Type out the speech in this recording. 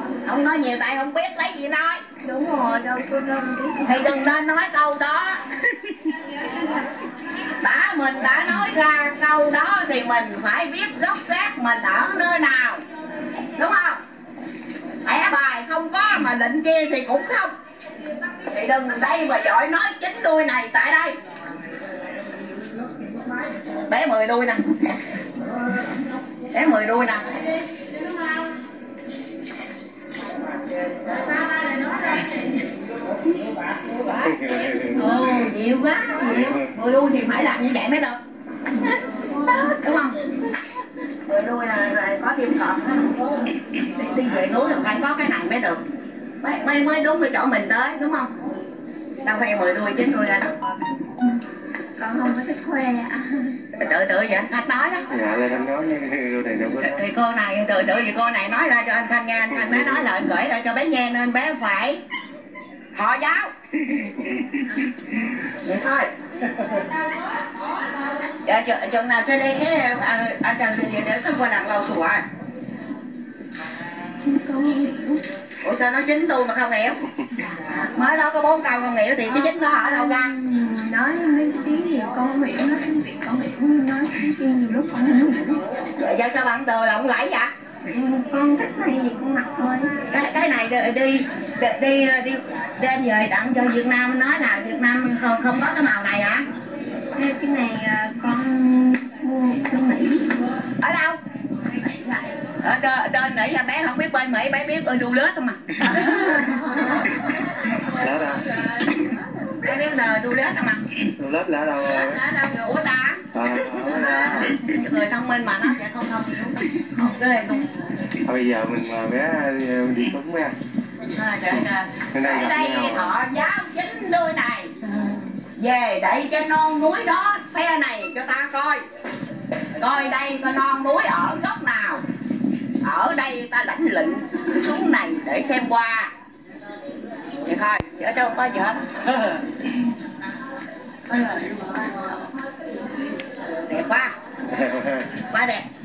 không nói nhiều tại không biết lấy gì nói. Đúng rồi đâu tôi đâu biết. Thì đừng nên nói câu đó. Đã mình đã nói ra câu đó thì mình phải biết gốc gác mình ở nơi nào. Đúng không? Thẻ bài không có mà lệnh kia thì cũng không. Thì đừng đây mà giỏi nói chính đuôi này tại đây. Bé mười đuôi nè. Bé mười đuôi nè Ồ, nhiều quá, nhiều. Mười đuôi thì phải làm như vậy mới được. Đúng không? Mười đuôi là, là có thêm cọp. Đi, đi về núi là phải có cái này mới được. Mới, mới đúng cái chỗ mình tới, đúng không? Đâu phải mười đuôi, chín đuôi ra. được con không có thích khoe ạ. Tự tự vậy anh Thanh nói đó. Dạ lên anh nói như này đâu có thì cô này tự tự thì cô này nói ra cho anh Thanh nghe. Anh Thanh bé nói lời gửi ra cho bé nghe nên bé phải họ giáo. Vậy thôi. Dạ chừng, nào cho đây cái à, anh chàng thì để tôi qua làm lầu sủa con không hiểu ủa sao nó chính tôi mà không hiểu? Mới đó có bốn câu không hiểu thì cái chính nó ở đâu ra? Ừm, nói mấy tiếng gì con không hiểu nói tiếng việt con hiểu nói tiếng kia nhiều lúc con không hiểu. Vậy giờ sao bạn từ là ông gãy vậy? Con thích này gì con mặc thôi. Cái cái này đi đi đi đi, đi đem về tặng cho Việt Nam nói là Việt Nam không không có cái màu này hả? Cái này à, con mua bên mỹ. Ở đâu ở trên, trên giờ bé? Không biết bơi mỹ bé biết đu lết không mà lá đâu? Bé biết là đu lết không mà Đồ lết lá đâu ở đâu ủa ta? À, Ờ, người thông minh mà nó sẽ không thông không ghê luôn. Thôi bây giờ mình mà bé đi cúng nha à, trời ơi. Bên đây đây nhau. họ giáo chính đôi này. Về đẩy cái non núi đó phe này cho ta coi. Coi đây cái non núi ở góc ở đây ta lãnh lệnh xuống này để xem qua. Vậy thôi chứ đâu có gì hết. Đẹp quá. Quá đẹp.